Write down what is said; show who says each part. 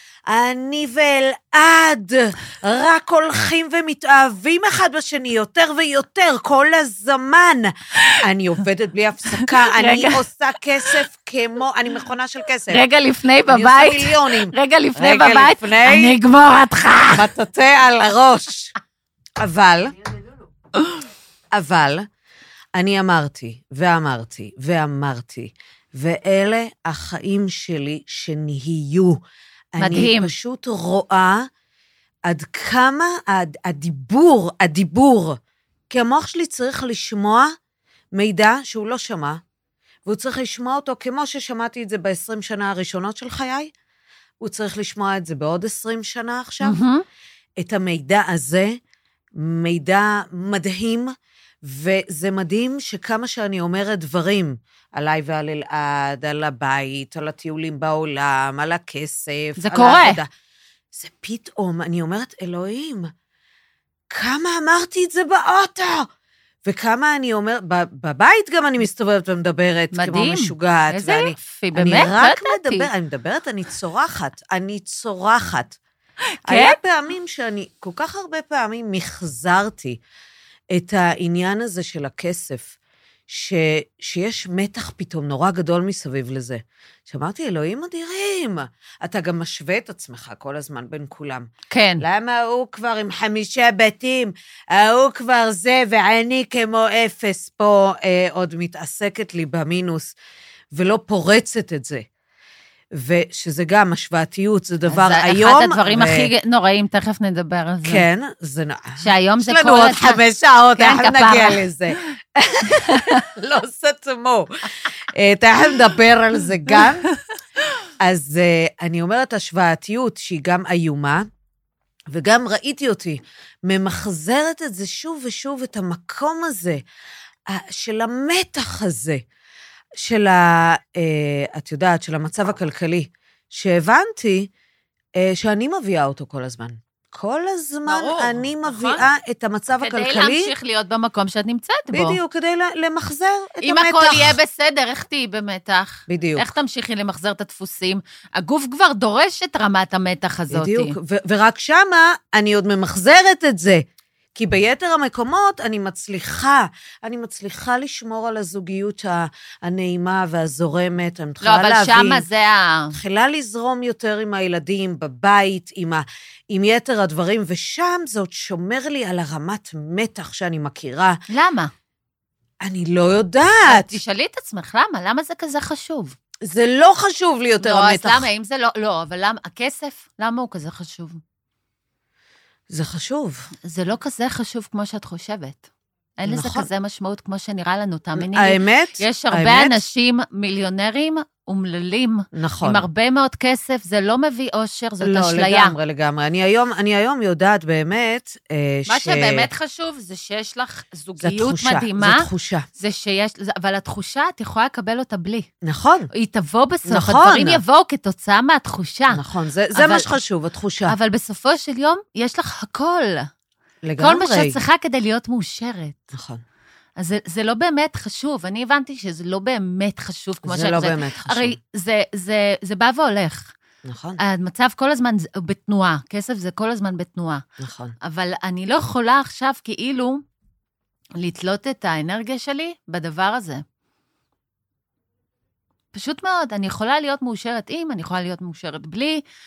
Speaker 1: אני ואלעד רק הולכים ומתאהבים אחד בשני יותר ויותר כל הזמן. אני עובדת בלי הפסקה, אני
Speaker 2: רגע.
Speaker 1: עושה כסף כמו, אני מכונה של כסף.
Speaker 2: רגע לפני
Speaker 1: אני עושה
Speaker 2: בבית,
Speaker 1: מיליונים.
Speaker 2: רגע לפני
Speaker 1: רגע
Speaker 2: בבית,
Speaker 1: לפני.
Speaker 2: אני אגמור אותך.
Speaker 1: מטאטא על הראש. אבל, אבל, אני אמרתי, ואמרתי, ואמרתי, ואלה החיים שלי שנהיו.
Speaker 2: מדהים.
Speaker 1: אני פשוט רואה עד כמה הד- הדיבור, הדיבור, כי המוח שלי צריך לשמוע מידע שהוא לא שמע, והוא צריך לשמוע אותו כמו ששמעתי את זה ב-20 שנה הראשונות של חיי, הוא צריך לשמוע את זה בעוד 20 שנה עכשיו.
Speaker 2: מהמם.
Speaker 1: את המידע הזה, מידע מדהים, וזה מדהים שכמה שאני אומרת דברים, עליי ועל אלעד, על הבית, על הטיולים בעולם, על הכסף,
Speaker 2: זה
Speaker 1: על
Speaker 2: קורה.
Speaker 1: העבודה. זה פתאום, אני אומרת, אלוהים, כמה אמרתי את זה באוטו! וכמה אני אומרת, בבית גם אני מסתובבת ומדברת, כמו
Speaker 2: מדהים.
Speaker 1: משוגעת.
Speaker 2: איזה
Speaker 1: ואני-
Speaker 2: יופי,
Speaker 1: אני
Speaker 2: באמת, לא
Speaker 1: רק
Speaker 2: ידעתי.
Speaker 1: מדברת, אני מדברת, אני צורחת, אני צורחת.
Speaker 2: כן?
Speaker 1: היה פעמים שאני כל כך הרבה פעמים מחזרתי את העניין הזה של הכסף, ש, שיש מתח פתאום נורא גדול מסביב לזה. שאמרתי, אלוהים אדירים, אתה גם משווה את עצמך כל הזמן בין כולם.
Speaker 2: כן.
Speaker 1: למה הוא כבר עם חמישה בתים, ההוא כבר זה, ואני כמו אפס פה אה, עוד מתעסקת לי במינוס, ולא פורצת את זה. ושזה גם, השוואתיות זה דבר
Speaker 2: אז
Speaker 1: איום.
Speaker 2: אחד הדברים הכי נוראים, תכף נדבר על זה.
Speaker 1: כן, זה נורא.
Speaker 2: שהיום
Speaker 1: יש
Speaker 2: זה
Speaker 1: לנו
Speaker 2: כל
Speaker 1: עוד
Speaker 2: הזמן-
Speaker 1: חמש שעות,
Speaker 2: כן,
Speaker 1: תכף
Speaker 2: כפרה.
Speaker 1: נגיע לזה. לא סתמו. אה, תכף נדבר על זה גם. אז אה, אני אומרת השוואתיות, שהיא גם איומה, וגם ראיתי אותי ממחזרת את זה שוב ושוב, את המקום הזה, אה, של המתח הזה, של ה... אה, את יודעת, של המצב הכלכלי, שהבנתי אה, שאני מביאה אותו כל הזמן. כל הזמן
Speaker 2: ברור,
Speaker 1: אני
Speaker 2: נכון.
Speaker 1: מביאה את המצב הכלכלי.
Speaker 2: כדי להמשיך להיות במקום שאת נמצאת בו.
Speaker 1: בדיוק, כדי ל- למחזר את
Speaker 2: אם
Speaker 1: המתח.
Speaker 2: הכל יהיה בסדר, איך תהיי במתח?
Speaker 1: בדיוק.
Speaker 2: איך תמשיכי למחזר את הדפוסים? הגוף כבר דורש את רמת המתח הזאת. לא,
Speaker 1: בדיוק, ו- ורק שמה אני עוד ממחזרת את זה. כי ביתר המקומות אני מצליחה, אני מצליחה לשמור על הזוגיות ה- הנעימה והזורמת, אני
Speaker 2: לא,
Speaker 1: מתחילה
Speaker 2: אבל
Speaker 1: להבין.
Speaker 2: שמה זה ה...
Speaker 1: מתחילה לזרום יותר עם הילדים, בבית, עם, ה, עם יתר הדברים, ושם זה עוד שומר לי על הרמת מתח שאני מכירה.
Speaker 2: למה?
Speaker 1: אני לא יודעת,
Speaker 2: תשאלי את עצמך, למה? למה זה כזה חשוב?
Speaker 1: זה לא חשוב לי יותר
Speaker 2: לא, אז
Speaker 1: המתח.
Speaker 2: למה, אם זה לא... לא, אבל למה... הכסף, למה הוא כזה חשוב?
Speaker 1: זה חשוב.
Speaker 2: זה לא כזה חשוב כמו שאת חושבת. אין לזה
Speaker 1: נכון.
Speaker 2: כזה משמעות כמו שנראה לנו, תאמיני לי.
Speaker 1: האמת,
Speaker 2: יש הרבה
Speaker 1: האמת,
Speaker 2: אנשים מיליונרים אומללים,
Speaker 1: נכון.
Speaker 2: עם הרבה מאוד כסף, זה לא מביא אושר, זאת
Speaker 1: לא,
Speaker 2: אשליה.
Speaker 1: לגמרי, לגמרי. אני היום, אני היום יודעת באמת אה,
Speaker 2: מה שבאמת חשוב זה שיש לך
Speaker 1: זה
Speaker 2: זוגיות
Speaker 1: תחושה,
Speaker 2: מדהימה,
Speaker 1: זה תחושה,
Speaker 2: זה שיש, זה- אבל התחושה, את יכולה לקבל אותה בלי.
Speaker 1: נכון,
Speaker 2: היא תבוא בסוף,
Speaker 1: נכון.
Speaker 2: הדברים יבואו כתוצאה מהתחושה.
Speaker 1: נכון, זה, זה
Speaker 2: אה, אבל-
Speaker 1: מה שחשוב, התחושה,
Speaker 2: אבל בסופו של יום, יש לך הכל.
Speaker 1: לגמרי.
Speaker 2: כל מה שאת צריכה כדי להיות מאושרת.
Speaker 1: נכון,
Speaker 2: אז זה, זה לא באמת חשוב. אני הבנתי שזה לא באמת חשוב כמו
Speaker 1: זה
Speaker 2: שאת-
Speaker 1: לא באמת חשוב,
Speaker 2: הרי זה, זה, זה בא והולך.
Speaker 1: נכון,
Speaker 2: המצב כל הזמן זה- בתנועה, כסף זה כל הזמן בתנועה.
Speaker 1: נכון,
Speaker 2: אבל אני לא יכולה עכשיו כאילו לתלות את האנרגיה שלי בדבר הזה. פשוט מאוד, אני יכולה להיות מאושרת עם, אני יכולה להיות מאושרת בלי,